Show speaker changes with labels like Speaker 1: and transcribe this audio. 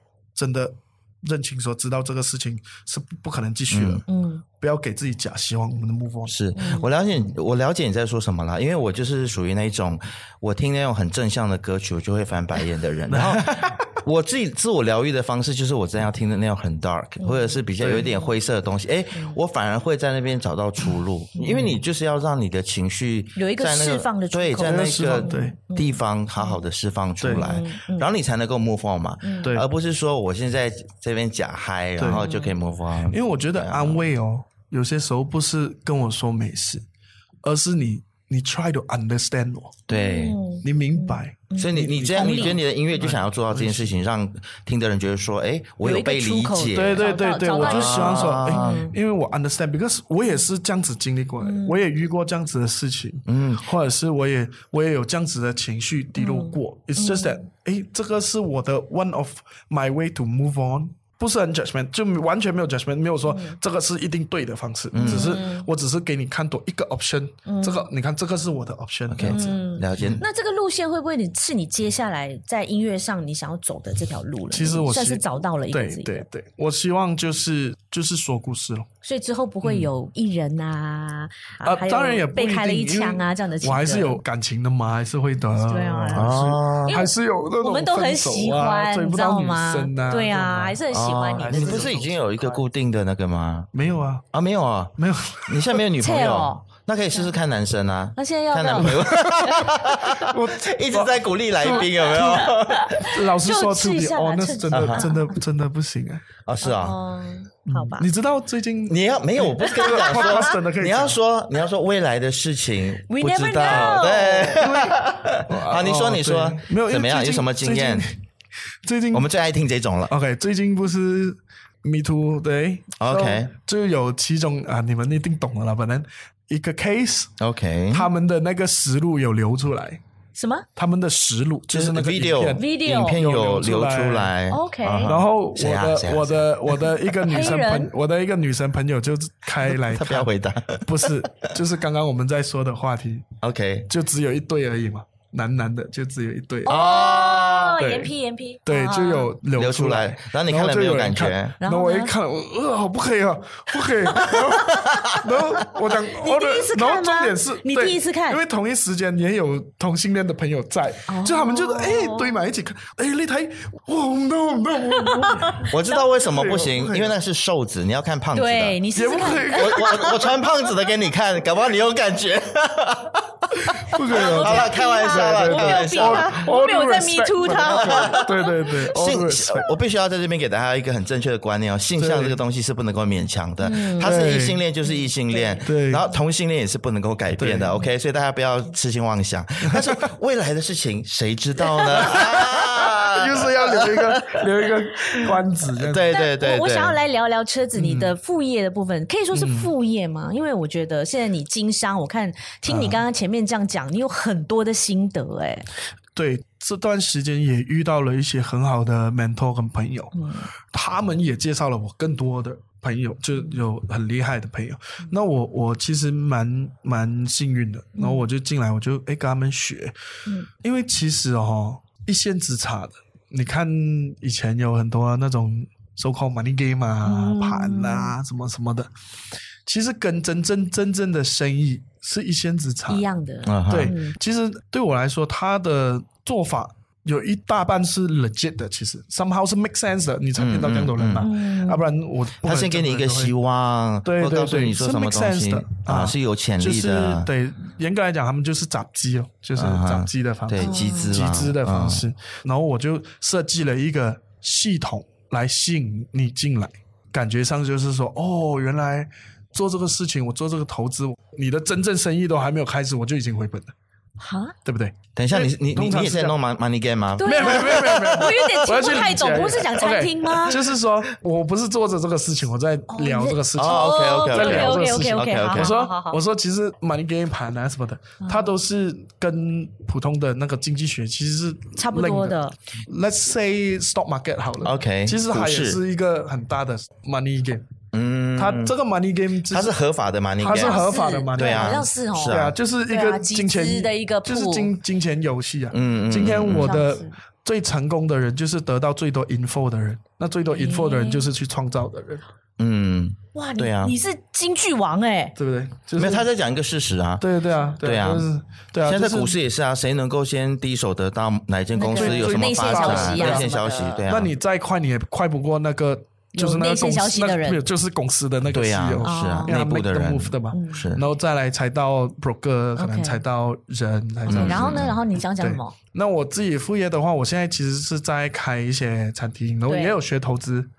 Speaker 1: 真的认清说知道这个事情是不不可能继续了，
Speaker 2: 嗯，
Speaker 1: 不要给自己假希望，我们的 move on
Speaker 3: 是我了解你，我了解你在说什么啦，因为我就是属于那一种，我听那种很正向的歌曲，我就会翻白眼的人。然后我自己自我疗愈的方式，就是我真的要听的那种很 dark，或者是比较有一点灰色的东西，哎，我反而会在那边找到出路，因为你就是要让你的情绪
Speaker 2: 有一个
Speaker 3: 在那
Speaker 2: 释放的出口
Speaker 3: 对，在那
Speaker 1: 释放
Speaker 3: 个
Speaker 1: 对
Speaker 3: 地方好好的释放出
Speaker 1: 对
Speaker 3: 来，然后你才能够 move on 嘛，
Speaker 1: 对
Speaker 3: 而不是说我现在这边假嗨，然后就可以 move on，
Speaker 1: 因为我觉得安慰哦，有些时候不是跟我说没事，而是你你 try to understand 我，
Speaker 3: 对。
Speaker 2: 嗯
Speaker 1: 你明白，
Speaker 3: 所以你你这样，你觉得你的音乐就想要做到这件事情，让听的人觉得说，哎，我
Speaker 2: 有一
Speaker 3: 有
Speaker 2: 个
Speaker 3: 被理
Speaker 2: 出口
Speaker 3: 解，
Speaker 1: 对对
Speaker 2: 找
Speaker 1: 对
Speaker 2: 到
Speaker 1: 对，
Speaker 2: 找
Speaker 1: 我
Speaker 2: 到
Speaker 1: 就
Speaker 2: 一
Speaker 1: 喜欢说，
Speaker 3: 个
Speaker 1: 哎
Speaker 3: 嗯，
Speaker 1: 因为我 understand，because 我也是这样子经历过
Speaker 2: 嗯
Speaker 1: 来，我也遇过这样子的事情，
Speaker 3: 嗯，
Speaker 1: 或者是我也我也有这样子的情绪低落过。It's
Speaker 2: 嗯
Speaker 1: just that，哎，这个是我的 one of my way to move on。不是很 judgment，就完全没有 judgment，没有说
Speaker 2: 嗯
Speaker 1: 这个是一定对的方式，只是我只是给你看多一个 option，、这
Speaker 2: 嗯
Speaker 1: 个你看这个是我的 option，、这嗯
Speaker 3: OK，
Speaker 1: 样子。
Speaker 3: 了解。
Speaker 2: 那这个路线会不会你是你接下来在音乐上你想要走的这条路了？
Speaker 1: 其实我
Speaker 2: 算是
Speaker 1: 希
Speaker 2: 找到了一个
Speaker 1: 对
Speaker 2: 自己的
Speaker 1: 对对，我希望就是就是说故事咯。
Speaker 2: 所以之后不会有艺人啊，啊
Speaker 1: 嗯啊
Speaker 2: 还，有
Speaker 1: 当然也不
Speaker 2: 被
Speaker 1: 定
Speaker 2: 开了一
Speaker 1: 因为
Speaker 2: 枪啊这样的情
Speaker 1: 我
Speaker 2: 歌，
Speaker 1: 还是有感情的嘛，还是会的。
Speaker 2: 对啊
Speaker 1: 还是
Speaker 3: 哦，
Speaker 1: 还是有那种
Speaker 2: 我们都很
Speaker 1: 分手
Speaker 2: 喜
Speaker 1: 啊
Speaker 2: 欢，
Speaker 1: 追
Speaker 2: 你
Speaker 1: 不
Speaker 2: 知
Speaker 1: 到
Speaker 2: 道
Speaker 1: 女
Speaker 2: 吗
Speaker 1: 生啊，
Speaker 2: 对
Speaker 1: 啊
Speaker 2: 啊，，还是很喜欢
Speaker 3: 哦
Speaker 2: 你
Speaker 3: 你
Speaker 2: 的
Speaker 3: 不
Speaker 2: 这
Speaker 3: 是
Speaker 2: 种。
Speaker 3: 已经有一个固定的那个吗？
Speaker 1: 没有啊，
Speaker 3: 啊，没有啊，
Speaker 1: 没有，
Speaker 3: 你现在没有 女朋
Speaker 2: 切
Speaker 3: 友
Speaker 2: 哦，
Speaker 3: 那可以试试看男生啊
Speaker 2: 那，现在要
Speaker 3: 看
Speaker 2: 不
Speaker 3: 男朋
Speaker 2: 要？
Speaker 3: 友。 我一直在鼓励来宾，有没有？
Speaker 1: 老实说，
Speaker 2: 就
Speaker 1: to
Speaker 2: 试
Speaker 1: be
Speaker 2: 一下吧
Speaker 1: honest，
Speaker 2: 趁
Speaker 1: 真的真的真的不行 啊！
Speaker 3: 哦，是啊，
Speaker 2: 嗯，好吧，
Speaker 1: 你知道最近
Speaker 3: 你要没有，我不是跟你讲
Speaker 1: Podcast 真的可
Speaker 3: 说，
Speaker 1: 以
Speaker 3: 你要说你要说未来的事情
Speaker 2: We
Speaker 3: 不知
Speaker 2: never
Speaker 3: 道，
Speaker 2: know
Speaker 3: 对。 好，
Speaker 1: 啊
Speaker 3: 你说
Speaker 1: 哦
Speaker 3: 你说
Speaker 1: 对没有因为
Speaker 3: 怎么样？
Speaker 1: 最
Speaker 3: 有
Speaker 1: 近
Speaker 3: 什么经验？
Speaker 1: 最近
Speaker 3: 我们最爱听这种了。
Speaker 1: OK，最近不是 Me Too 对
Speaker 3: OK
Speaker 1: 就有其中啊，你们一定懂的啦，反正一个 case，
Speaker 3: OK，
Speaker 1: 他们的那个实录有流出来，
Speaker 2: 什么
Speaker 3: 啊
Speaker 1: 他们的实录就是那个影
Speaker 3: video
Speaker 1: 片
Speaker 2: Video
Speaker 3: 影片有
Speaker 1: 有
Speaker 3: 流
Speaker 1: 流出
Speaker 3: 出来
Speaker 1: 来
Speaker 2: ？OK，
Speaker 3: 啊哈
Speaker 1: 然后我
Speaker 3: 谁
Speaker 1: 的、
Speaker 3: 啊谁啊
Speaker 1: 我
Speaker 3: 谁
Speaker 1: 的我的一个女生
Speaker 2: 黑
Speaker 1: 朋
Speaker 2: 人
Speaker 1: 我的一个女生朋友就开来
Speaker 3: 他不要
Speaker 1: 看，
Speaker 3: 回答。
Speaker 1: 不是就是刚刚我们在说的话题，
Speaker 3: OK，
Speaker 1: 就只有一对而已嘛，男男的就只有一对，
Speaker 2: 哦，
Speaker 1: 对
Speaker 2: 眼皮眼皮，
Speaker 1: 对，
Speaker 2: 啊
Speaker 1: 就有
Speaker 3: 流
Speaker 1: 流
Speaker 3: 出来
Speaker 1: 来。
Speaker 3: 然后你看了
Speaker 1: 就
Speaker 3: 没有
Speaker 1: 有人
Speaker 3: 感觉
Speaker 1: 看
Speaker 2: 然
Speaker 1: 然
Speaker 2: 后
Speaker 1: 后我一
Speaker 2: 呢
Speaker 1: 看，我呃，好不可以啊，不可 以。然后然后我讲，
Speaker 2: 你
Speaker 1: 我
Speaker 2: 第
Speaker 1: 的
Speaker 2: 一次
Speaker 1: 然后
Speaker 2: 看吗
Speaker 1: 重点是，
Speaker 2: 你
Speaker 1: 对
Speaker 2: 第一次看
Speaker 1: 因为同一时间也有同性恋的朋友在，就他们
Speaker 2: 哦
Speaker 1: 就哎堆满一起看，哎那台，哇，no no，
Speaker 3: 我知道为什么不
Speaker 1: 对
Speaker 3: 行
Speaker 1: 我，不会
Speaker 3: 因为那是瘦子，你要看胖子的。
Speaker 2: 对你试
Speaker 1: 也
Speaker 2: 试
Speaker 1: 不可
Speaker 2: 看，啊
Speaker 1: 以。
Speaker 3: 我我我传胖子的给你看，搞不好你有感觉。
Speaker 1: 不啊觉得？
Speaker 3: 好了，开玩笑啦，
Speaker 1: 对对
Speaker 3: 开
Speaker 1: 对
Speaker 3: 玩笑啦。
Speaker 2: 我没有在 me too 他。
Speaker 1: 对对哦对，all
Speaker 3: 性
Speaker 1: respect，
Speaker 3: 我必须要在这边给大家一个很正确的观念哦，性向这个东西是不能够勉强的，他是
Speaker 1: 对
Speaker 3: 异性恋就是异性恋，
Speaker 1: 对
Speaker 3: 然后同性恋也是不能够改变的，OK，所以大家不要痴心妄想。但是未来的事情谁知道 呢？啊
Speaker 1: 就是要留一个留一个关子这样。
Speaker 3: 对对对
Speaker 2: 我
Speaker 3: 对，
Speaker 2: 我想要来聊聊车子你
Speaker 1: 嗯
Speaker 2: 的副业的部分，可以说是副业吗？因为我觉得现在你经商，我看
Speaker 1: 啊
Speaker 2: 听你刚刚前面这样讲，你有很多的心得哎、
Speaker 1: 对，这段时间也遇到了一些很好的 mentor 跟朋
Speaker 2: 嗯
Speaker 1: 友，他们也介绍了我更多的朋友，就有很厉害的朋友。那我我其实蛮蛮幸运的，然后我就进来，我就哎跟他们学，
Speaker 2: 嗯
Speaker 1: 因为其实哦一线之差的，你看以前有很多那种 so called money game 啊、
Speaker 2: 嗯
Speaker 1: 盘啊什么什么的，其实跟真正真正的生意是一线之差的
Speaker 2: 一样的，
Speaker 3: 啊哈
Speaker 1: 对
Speaker 2: 嗯，
Speaker 1: 其实对我来说，他的做法有一大半是 legit 的，其实 somehow 是 make sense 的，你才见到这样的人嘛，啊
Speaker 2: 嗯嗯嗯
Speaker 1: 要不然我不可能
Speaker 3: 他先给你一个希望，
Speaker 1: 对对
Speaker 3: 或告诉
Speaker 1: 对
Speaker 3: 你说
Speaker 1: 是
Speaker 3: 什么
Speaker 1: make
Speaker 3: 东
Speaker 1: sense
Speaker 3: 西
Speaker 1: 的
Speaker 3: 啊
Speaker 1: 啊
Speaker 3: 是有潜
Speaker 1: 就
Speaker 3: 力
Speaker 1: 是
Speaker 3: 的，
Speaker 1: 对，严格来讲，他们就是杂技哦，就是
Speaker 3: 啊哈
Speaker 1: 杂技的方式，
Speaker 3: 对集资
Speaker 1: 集
Speaker 3: 啦
Speaker 1: 资的方
Speaker 3: 嗯
Speaker 1: 式。然后我就设计了一个系统来吸引你进来，感觉上就是说，哦，原来做这个事情，我做这个投资，你的真正生意都还没有开始，我就已经回本了，
Speaker 2: 哈，
Speaker 1: 对不对？
Speaker 3: 等一下，你你你
Speaker 1: 通常是
Speaker 3: 你也在
Speaker 1: 这样
Speaker 3: 弄 mon- money game 吗？
Speaker 2: 对
Speaker 1: 没有没有
Speaker 2: 啊，
Speaker 1: 没有没有没有，
Speaker 2: 我有点
Speaker 1: 我要
Speaker 2: 听
Speaker 1: 去
Speaker 2: 不太
Speaker 1: 理解
Speaker 2: 懂，不是讲餐厅 吗？
Speaker 1: 就是说，我不是做着这个事情，我在聊这个事情。
Speaker 3: 哦，OK，OK，OK，
Speaker 1: 在聊这个
Speaker 2: OK
Speaker 1: 事情
Speaker 2: OK OK，
Speaker 3: OK，OK
Speaker 1: 我
Speaker 2: 好好
Speaker 1: 说，
Speaker 2: 好
Speaker 1: 我说，其实 money game 盘啊什么的，它都是跟普通的那个经济学其实是
Speaker 2: 差不多
Speaker 1: link
Speaker 2: 的
Speaker 1: 的。Let's say stock market 好了
Speaker 3: OK，
Speaker 1: 其实它也
Speaker 3: 股市
Speaker 1: 是一个很大的 money game。
Speaker 3: 嗯，
Speaker 1: 它这个 money game 就是
Speaker 3: 它是合法的啊 money game，
Speaker 1: 它是合法的
Speaker 2: 是
Speaker 1: 嘛
Speaker 3: 对啊
Speaker 2: 好像是哦，
Speaker 3: 是
Speaker 1: 对啊，就是一
Speaker 2: 对啊
Speaker 1: 个
Speaker 2: 集
Speaker 1: 金
Speaker 2: 资
Speaker 1: 钱
Speaker 2: 的一个
Speaker 1: 就是
Speaker 2: 铺
Speaker 1: 金金钱游戏啊。
Speaker 3: 嗯嗯嗯
Speaker 1: 今天我
Speaker 2: 这样
Speaker 1: 的
Speaker 2: 子
Speaker 1: 最成功的人就是得到最多 info 的人，那最多 info 的人就是去创造的人，
Speaker 3: 嗯，
Speaker 2: 哇，
Speaker 3: 对
Speaker 2: 你
Speaker 3: 啊
Speaker 2: 你是京剧王哎，
Speaker 1: 对不对？就是
Speaker 3: 没有他在讲一个事实啊。
Speaker 1: 对对啊，
Speaker 3: 对啊
Speaker 1: 就是对啊，
Speaker 3: 现
Speaker 1: 就
Speaker 3: 在在
Speaker 1: 是
Speaker 3: 股。市也是啊，谁能够先第一手得到哪一间公
Speaker 2: 那
Speaker 3: 司
Speaker 2: 个
Speaker 3: 有什么
Speaker 2: 内线
Speaker 3: 发
Speaker 2: 消
Speaker 3: 展、
Speaker 2: 息啊
Speaker 3: 内线消
Speaker 2: 什
Speaker 3: 息
Speaker 2: 么的？
Speaker 3: 对啊，
Speaker 1: 那你再快，你也快不过那个，就是那个
Speaker 2: 有内线
Speaker 1: 公司
Speaker 2: 消息的
Speaker 1: 那个
Speaker 2: 人哦
Speaker 1: 没有就是公司的那个
Speaker 3: 对啊
Speaker 1: CEO，，
Speaker 3: 是啊，
Speaker 1: 因为
Speaker 3: 内
Speaker 1: 他
Speaker 3: 部
Speaker 1: make
Speaker 3: 的
Speaker 1: the
Speaker 3: 人
Speaker 1: move 的嘛，
Speaker 3: 是
Speaker 1: 然后再来才到 broker，可
Speaker 2: OK
Speaker 1: 能才到人，才到
Speaker 3: 嗯
Speaker 2: 对然后呢，然后你想讲什么？
Speaker 1: 那我自己副业的话，我现在其实是在开一些餐厅，然后
Speaker 2: 对
Speaker 1: 也有学投资，